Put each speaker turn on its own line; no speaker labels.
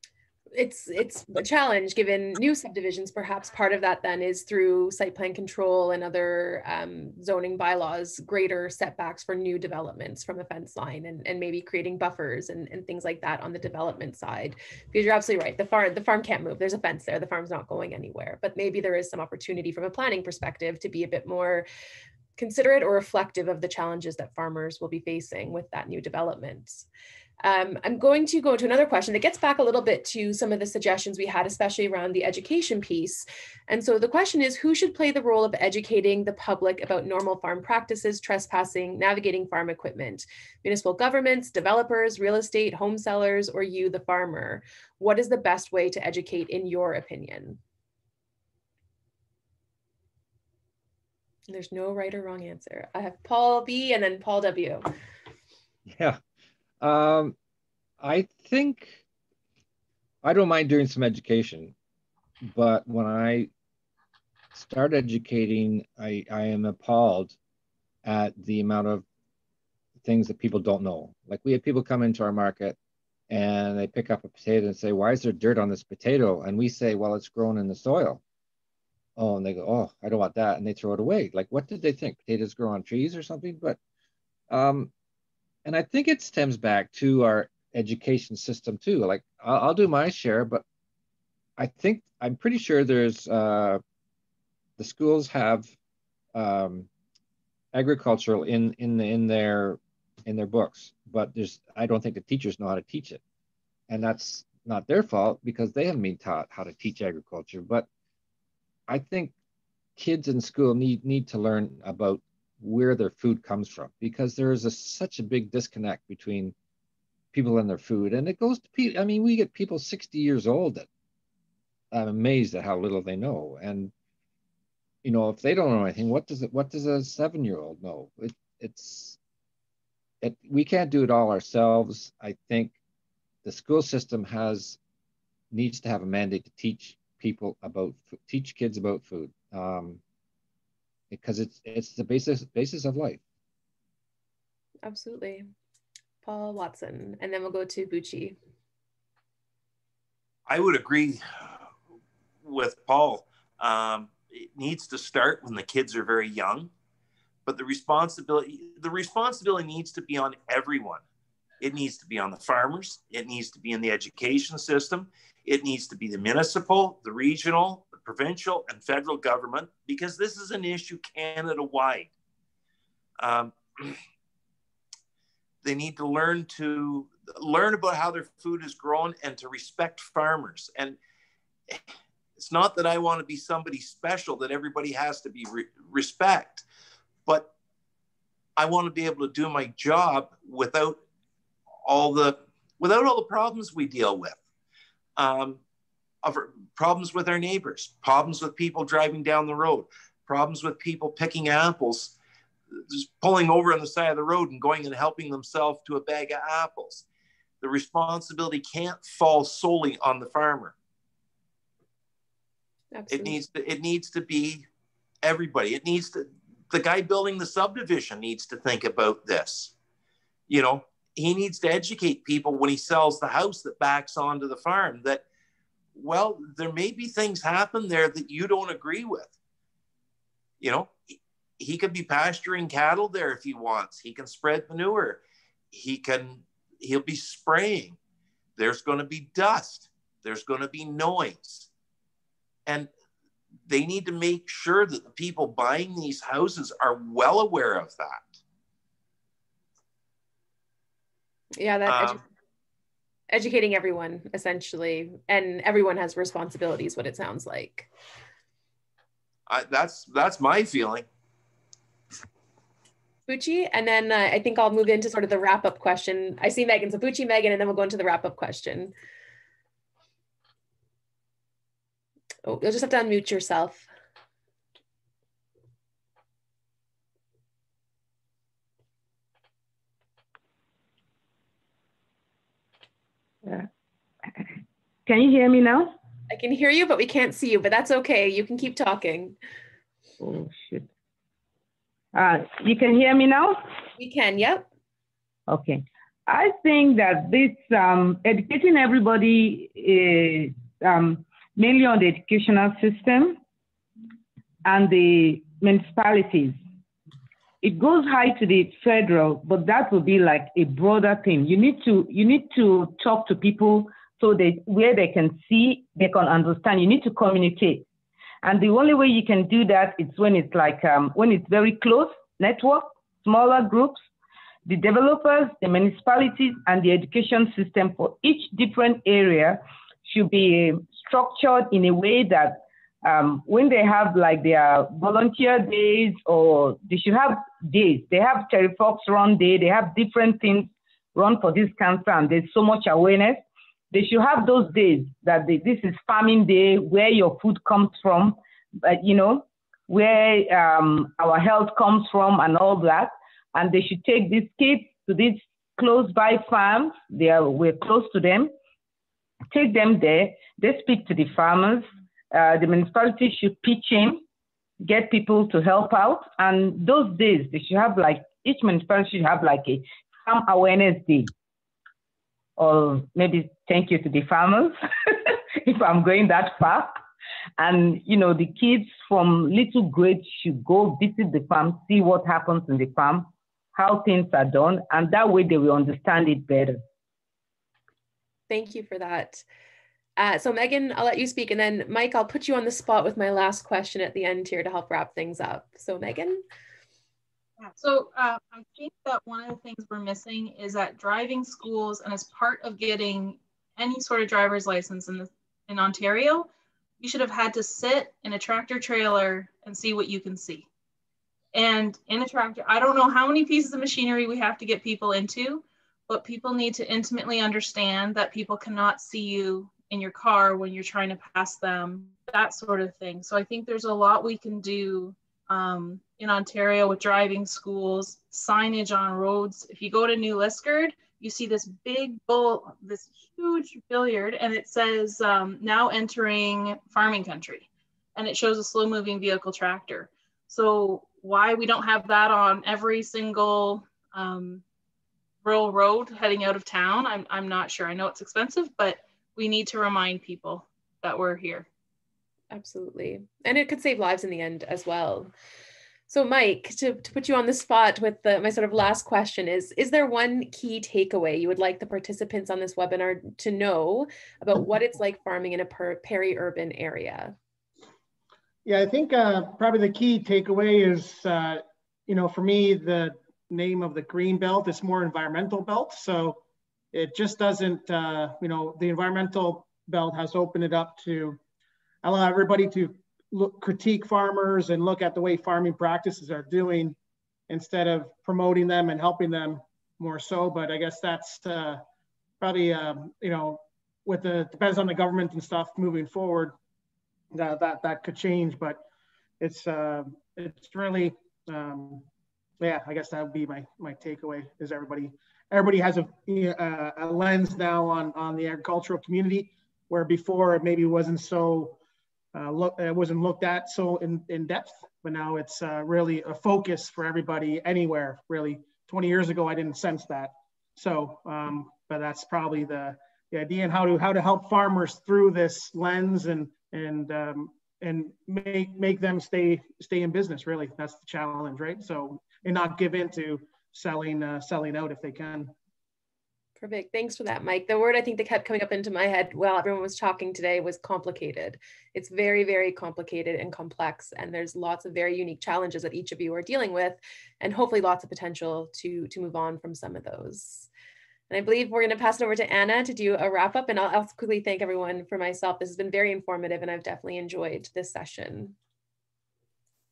It's it's a challenge given new subdivisions. Perhaps part of that then is through site plan control and other um, zoning bylaws, greater setbacks for new developments from a fence line, and, and maybe creating buffers and, and things like that on the development side. Because you're absolutely right, the farm the farm can't move. There's a fence there. The farm's not going anywhere. But maybe there is some opportunity from a planning perspective to be a bit more considerate or reflective of the challenges that farmers will be facing with that new development. Um, I'm going to go to another question that gets back a little bit to some of the suggestions we had, especially around the education piece. And so the question is, who should play the role of educating the public about normal farm practices, trespassing, navigating farm equipment? Municipal governments, developers, real estate, home sellers, or you, the farmer? What is the best way to educate in your opinion? There's no right or wrong answer. I have Paul B and then Paul W.
Yeah. Um, I think I don't mind doing some education, but when I start educating, I, I am appalled at the amount of things that people don't know. Like we have people come into our market and they pick up a potato and say, Why is there dirt on this potato? And we say, Well, it's grown in the soil oh, and they go, oh, I don't want that, and they throw it away. Like, what did they think? Potatoes grow on trees or something? But, um, and I think it stems back to our education system too. Like, I'll, I'll do my share, but I think I'm pretty sure there's uh, the schools have um, agricultural in in in their in their books, but there's I don't think the teachers know how to teach it, and that's not their fault because they haven't been taught how to teach agriculture. But I think kids in school need need to learn about where their food comes from because there is a, such a big disconnect between people and their food. And it goes to people i mean we get people 60 years old that i'm amazed at how little they know. And you know if they don't know anything what does it what does a seven year old know? It, it's it, we can't do it all ourselves. I think the school system has needs to have a mandate to teach people about teach kids about food um, because it's it's the basis basis of life.
Absolutely, Paul Watson, and then we'll go to Buchi.
I would agree with Paul. Um, it needs to start when the kids are very young, but the responsibility the responsibility needs to be on everyone. It needs to be on the farmers. It needs to be in the education system. It needs to be the municipal, the regional, the provincial, and federal government because this is an issue Canada wide. Um, they need to learn to learn about how their food is grown and to respect farmers. And it's not that I want to be somebody special that everybody has to be re- respect, but I want to be able to do my job without all the without all the problems we deal with. Um, of problems with our neighbors, problems with people driving down the road, problems with people picking apples, just pulling over on the side of the road and going and helping themselves to a bag of apples. The responsibility can't fall solely on the farmer. Absolutely. It needs to, it needs to be everybody. It needs to the guy building the subdivision needs to think about this. You know, he needs to educate people when he sells the house that backs onto the farm that well, there may be things happen there that you don't agree with. You know, he could be pasturing cattle there if he wants. He can spread manure. He can he'll be spraying. There's going to be dust. There's going to be noise. And they need to make sure that the people buying these houses are well aware of that.
Yeah, that um, edu- educating everyone essentially, and everyone has responsibilities. What it sounds like.
I, that's that's my feeling.
Buchi, and then uh, I think I'll move into sort of the wrap up question. I see Meaghan, so Buchi, Meaghan, and then we'll go into the wrap up question. Oh, you'll just have to unmute yourself.
Can you hear me now?
I can hear you, but we can't see you, but that's okay. You can keep talking.
Oh, shit. Uh, you can hear me now?
We can, yep.
Okay. I think that this um, educating everybody is um, mainly on the educational system and the municipalities. It goes high to the federal, but that will be like a broader thing. You need to you need to talk to people so they where they can see, they can understand. You need to communicate. And the only way you can do that is when it's like um, when it's very close network, smaller groups, the developers, the municipalities, and the education system for each different area should be structured in a way that um, when they have like their volunteer days or they should have days, they have Terry Fox run day, they have different things run for this cancer, and there's so much awareness they should have those days that they, this is farming day where your food comes from, but you know, where um, our health comes from and all that. And they should take these kids to these close by farms. They are, we're close to them. Take them there. They speak to the farmers. Uh, the municipality should pitch in, get people to help out. And those days, they should have like, each municipality should have like a farm awareness day or maybe thank you to the farmers if I'm going that far. And you know, the kids from little grade should go visit the farm, see what happens in the farm, how things are done, and that way they will understand it better.
Thank you for that. Uh, so Meaghan, I'll let you speak, and then Mike, I'll put you on the spot with my last question at the end here to help wrap things up. So Meaghan.
So uh, I think that one of the things we're missing is that driving schools, and as part of getting any sort of driver's license in the, in Ontario, you should have had to sit in a tractor trailer and see what you can see. And in a tractor, I don't know how many pieces of machinery we have to get people into, but people need to intimately understand that people cannot see you in your car when you're trying to pass them, that sort of thing. So I think there's a lot we can do um, in Ontario with driving schools, signage on roads. If you go to New Liskeard, you see this big bull, this huge billiard, and it says um, now entering farming country. And it shows a slow moving vehicle tractor. So, why we don't have that on every single um, rural road heading out of town, I'm, I'm not sure. I know it's expensive, but we need to remind people that we're here.
Absolutely. And it could save lives in the end as well. So Mike, to, to put you on the spot with the, my sort of last question is, is there one key takeaway you would like the participants on this webinar to know about what it's like farming in a peri-urban area?
Yeah, I think uh, probably the key takeaway is, uh, you know, for me, the name of the green belt is more environmental belt. So it just doesn't, uh, you know, the environmental belt has opened it up to allow everybody to look, critique farmers and look at the way farming practices are doing instead of promoting them and helping them more so. But I guess that's uh, probably, um, you know, with the, depends on the government and stuff moving forward, that, that, that could change. But it's, uh, it's really, um, yeah, I guess that would be my, my takeaway is everybody, everybody has a, uh, a lens now on, on the agricultural community where before it maybe wasn't so uh, look, it wasn't looked at so in, in depth, but now it's uh, really a focus for everybody anywhere, really. 20 years ago, I didn't sense that. So, um, but that's probably the, the idea and how to, how to help farmers through this lens and, and, um, and make, make them stay, stay in business, really. That's the challenge, right? So, and not give in to selling, uh, selling out if they can.
Perfect. Thanks for that, Mike. The word I think that kept coming up into my head while everyone was talking today was complicated. It's very, very complicated and complex, and there's lots of very unique challenges that each of you are dealing with, and hopefully lots of potential to, to move on from some of those. And I believe we're going to pass it over to Anna to do a wrap up, and I'll, I'll quickly thank everyone for myself. This has been very informative, and I've definitely enjoyed this session.